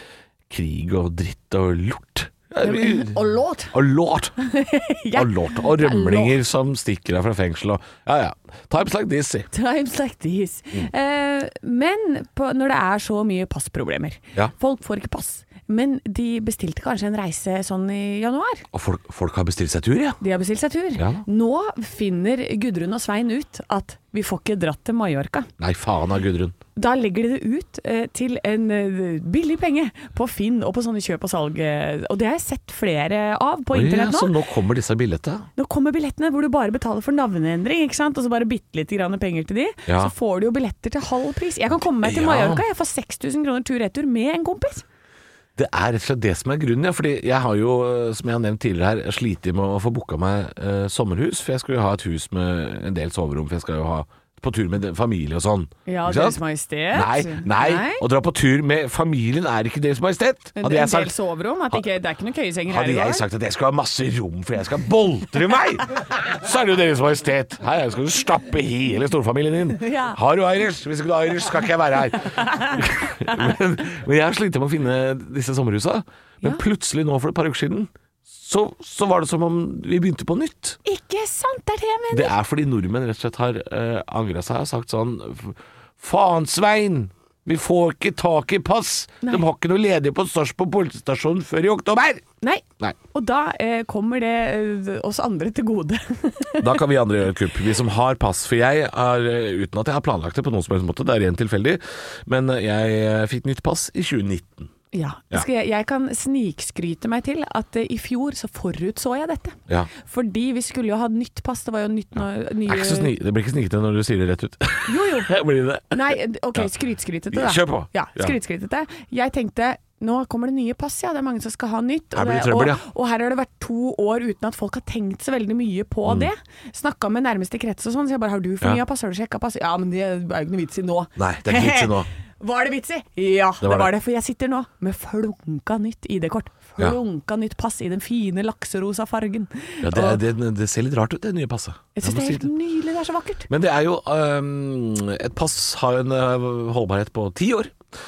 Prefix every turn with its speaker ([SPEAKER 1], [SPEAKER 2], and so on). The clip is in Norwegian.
[SPEAKER 1] krig og dritt og lort. Eh,
[SPEAKER 2] Og låt.
[SPEAKER 1] Og lort!
[SPEAKER 2] Ja.
[SPEAKER 1] Og lort. Og rømlinger som stikker deg fra fengsel og Ja ja. Times like this. si.
[SPEAKER 2] Times like this.
[SPEAKER 1] Mm.
[SPEAKER 2] Eh, men på, når det er så mye passproblemer
[SPEAKER 1] Ja.
[SPEAKER 2] Folk får ikke pass, men de bestilte kanskje en reise sånn i januar.
[SPEAKER 1] Og folk, folk har bestilt seg tur, ja.
[SPEAKER 2] De har bestilt seg tur.
[SPEAKER 1] Ja.
[SPEAKER 2] Nå finner Gudrun og Svein ut at vi får ikke dratt til Mallorca.
[SPEAKER 1] Nei, faen av Gudrun.
[SPEAKER 2] Da legger de det ut eh, til en eh, billig penge på Finn og på sånne kjøp og salg. eh, Og det har jeg sett flere av på
[SPEAKER 1] Oi, ja,
[SPEAKER 2] internett
[SPEAKER 1] så
[SPEAKER 2] nå.
[SPEAKER 1] nå kommer disse billettene.
[SPEAKER 2] Nå kommer billettene hvor du bare betaler for navneendring, ikke sant? og så bare bitte lite grann penger til de.
[SPEAKER 1] Ja.
[SPEAKER 2] Så får du jo billetter til halv pris. Jeg kan komme meg til
[SPEAKER 1] Ja.
[SPEAKER 2] Mallorca, jeg får 6000 kroner tur-retur med en kompis.
[SPEAKER 1] Det er rett og slett det som er grunnen, ja. Fordi jeg har jo, eh, som jeg har nevnt tidligere her, slitt med å få booka meg eh, sommerhus. For jeg skal jo ha et hus med en del soverom, for jeg skal jo ha på tur med de- familie og sånn. Ikke sant?
[SPEAKER 2] Majestet.
[SPEAKER 1] Nei, nei, Å dra på tur med familien er ikke Deres Majestet. Hadde jeg sagt
[SPEAKER 2] soverom.
[SPEAKER 1] det ikke-
[SPEAKER 2] det er ikke noen køyesenger
[SPEAKER 1] hadde jeg sagt at jeg skal ha masse rom, for jeg skal boltre meg, så er det jo Deres Majestet. Her skal du stappe hele storfamilien din.
[SPEAKER 2] Ja.
[SPEAKER 1] Har du Irish? Hvis ikke du har Irish, skal ikke jeg være her. men, men jeg har slitt med å finne disse sommerhusa. Men plutselig nå for et par uker siden, så, så var det som om vi begynte på nytt.
[SPEAKER 2] Ikke sant, det er det jeg mener.
[SPEAKER 1] Det er fordi nordmenn rett og slett har uh, angra seg og sagt sånn Faen, Svein! Vi får ikke tak i pass! De har ikke noe ledige på Sarpsborg politistasjon før i oktober!
[SPEAKER 2] Nei.
[SPEAKER 1] Nei.
[SPEAKER 2] Og da eh, kommer det eh, oss andre til gode.
[SPEAKER 1] Da kan vi andre gjøre et kupp. Vi som har pass. For jeg er, eh, uten at jeg har planlagt det på noen som helst måte, det er rent tilfeldig, men eh, jeg eh, fikk nytt pass i 2019.
[SPEAKER 2] ja.
[SPEAKER 1] Ja.
[SPEAKER 2] Skal jeg, jeg kan snikskryte meg til at eh, i fjor så forutså jeg dette.
[SPEAKER 1] Ja.
[SPEAKER 2] Fordi vi skulle jo ha nytt pass. Det var jo nytt nå-
[SPEAKER 1] Det, er
[SPEAKER 2] nye
[SPEAKER 1] ikke så sni det blir ikke snikete når du sier det rett ut.
[SPEAKER 2] Jo, jo.
[SPEAKER 1] Blir det det?
[SPEAKER 2] Nei, OK, skrytskrytete, da.
[SPEAKER 1] Kjør på.
[SPEAKER 2] Ja,
[SPEAKER 1] Ja.
[SPEAKER 2] skrytskrytete. Jeg tenkte nå kommer det nye pass, ja. Det er mange som skal ha nytt.
[SPEAKER 1] Her blir det
[SPEAKER 2] det-
[SPEAKER 1] trøbbel, ja.
[SPEAKER 2] og, og her har det vært to år uten at folk har tenkt så veldig mye på det. Snakka med nærmeste krets og sånn, så jeg bare har du
[SPEAKER 1] Mm.
[SPEAKER 2] fornya
[SPEAKER 1] Ja.
[SPEAKER 2] pass, har du sjekka pass? Ja, men det er jo ikke noe vits i nå.
[SPEAKER 1] Nei, det er ikke vits i nå.
[SPEAKER 2] Var det vits i? Ja, det
[SPEAKER 1] var
[SPEAKER 2] var,
[SPEAKER 1] det.
[SPEAKER 2] det. For jeg sitter nå med flunka nytt ID-kort.
[SPEAKER 1] Ja.
[SPEAKER 2] Flunka nytt pass i den fine lakserosa fargen.
[SPEAKER 1] Ja, det,
[SPEAKER 2] Og
[SPEAKER 1] er- det, det ser litt rart ut, det nye passet.
[SPEAKER 2] jeg
[SPEAKER 1] må
[SPEAKER 2] syns det er
[SPEAKER 1] si
[SPEAKER 2] helt nydelig. Det er så vakkert.
[SPEAKER 1] Men det er jo øhm, Et pass har en øh, holdbarhet på ti år.